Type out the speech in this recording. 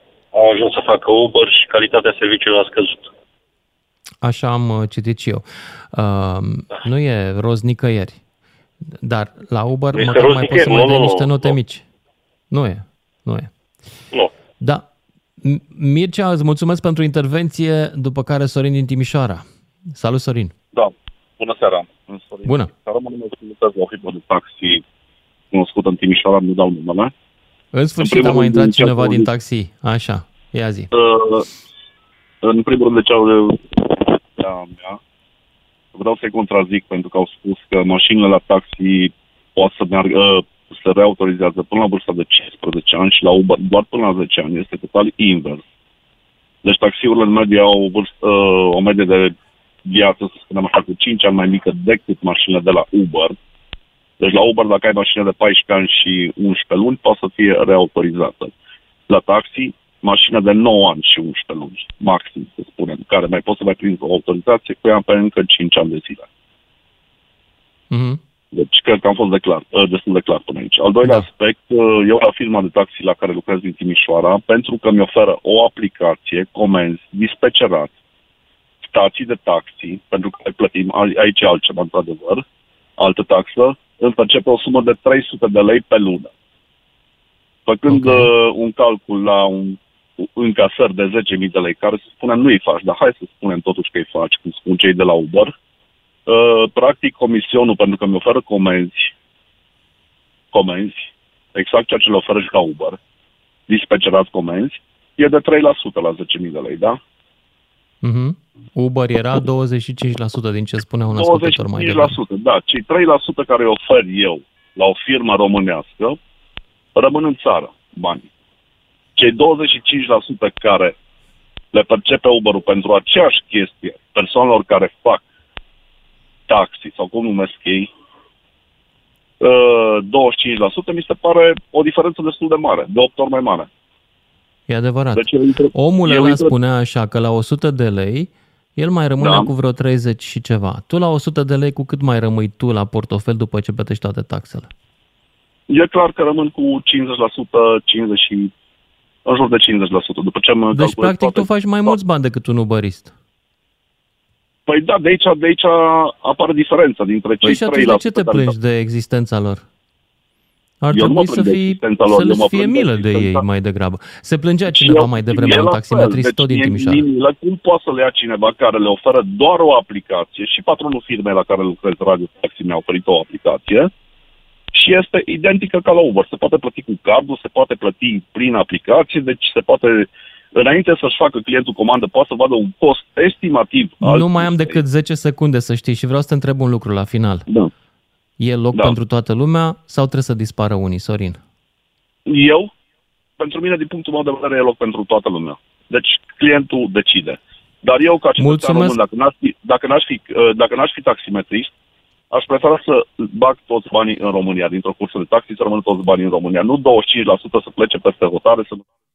au ajuns să facă Uber și calitatea serviciilor a scăzut. Așa am uh, citit și eu. Uh, nu e roz nicăieri. Dar la Uber Nu este măcar roz mai poți să nicăieri, mai nu, dai nu, niște nu, note nu. mici. Nu e. Nu e. Nu. Da. M- Mircea, îți mulțumesc pentru intervenție, după care Sorin din Timișoara. Salut, Sorin. Da, bună seara. În Sorin. Bună. Seara mă numesc lucrez la o firmă de taxi cunoscută în Timișoara, nu dau numele. În sfârșit primul a mai rând, intrat ce cineva ați din auzit? taxi. Așa, ia zi. Uh, în primul rând, de ce au mea, vreau să-i contrazic pentru că au spus că mașinile la taxi pot să meargă, uh, se reautorizează până la vârsta de 15 ani și la Uber doar până la 10 ani. Este total invers. Deci taxiurile în medie au o, vârstă, uh, o medie de viață, să spunem așa, cu 5 ani mai mică decât mașinile de la Uber. Deci la Uber, dacă ai mașină de 14 ani și 11 luni, poate să fie reautorizată. La taxi, mașină de 9 ani și 11 luni, maxim, să spunem, care mai poți să mai prinzi o autorizație cu ea pe încă 5 ani de zile. Mhm. Deci cred că am fost declar, uh, destul de clar până aici. Al doilea da. aspect, uh, eu la firma de taxi la care lucrez din Timișoara, pentru că mi oferă o aplicație, comenzi, dispecerat, stații de taxi, pentru că le plătim, a- aici e altceva, într-adevăr, altă taxă, îmi percepe o sumă de 300 de lei pe lună. Făcând okay. uh, un calcul la un încasări de 10.000 de lei, care să spunem nu îi faci, dar hai să spunem totuși că îi faci, cum spun cei de la Uber, uh, practic comisionul, pentru că mi oferă comenzi, comenzi, exact ceea ce le oferă și la Uber, dispecerați comenzi, e de 3% la 10.000 de lei, da? Mhm. Uber era 25% din ce spunea un ascultător mai 25%, devreme. da. Cei 3% care îi ofer eu la o firmă românească rămân în țară banii. Cei 25% care le percepe Uber-ul pentru aceeași chestie persoanelor care fac taxi sau cum numesc ei, uh, 25% mi se pare o diferență destul de mare, de 8 ori mai mare. E adevărat. Deci eu intră- Omul eu ăla intră- spunea așa că la 100 de lei el mai rămânea Da. cu vreo 30 și ceva. Tu la 100 de lei cu cât mai rămâi tu la portofel după ce plătești toate taxele? E clar că rămân cu 50%, 50 și în jur de 50%. După ce mă Deci, calculez practic, toate- tu faci mai mulți bani decât un uberist. Păi da, de aici, de aici apare diferența dintre cei Păi și atunci 3% de ce te care- plângi de existența lor? Ar Eu nu mă trebui să, plâng de fii, existența lor, să eu mă le fie plâng de milă de ei existența- mai degrabă. Se plângea cineva eu- mai devreme e un la taximetrist fel, tot din deci Timișoara. mie- mie- cum poate să le ia cineva care le oferă doar o aplicație și patronul firmei la care lucrez, Radio Taxi, mi-a oferit o aplicație și este identică ca la Uber. Se poate plăti cu cardul, se poate plăti prin aplicație, deci se poate înainte să-și facă clientul comandă, poate să vadă un cost estimativ al Nu mai am decât 10 secunde să știi și vreau să te întreb un lucru la final. Da. E loc Da. pentru toată lumea sau trebuie să dispară unii, Sorin? Eu, pentru mine, din punctul meu de vedere, e loc pentru toată lumea. Deci clientul decide. Dar eu, ca cetățean Mulțumesc. român, dacă n-aș fi, dacă n-aș fi, uh, dacă n-aș fi taximetrist, aș prefera să bag toți banii în România, dintr-o cursă de taxi, să rămână toți banii în România. Nu 25% să plece peste hotare, să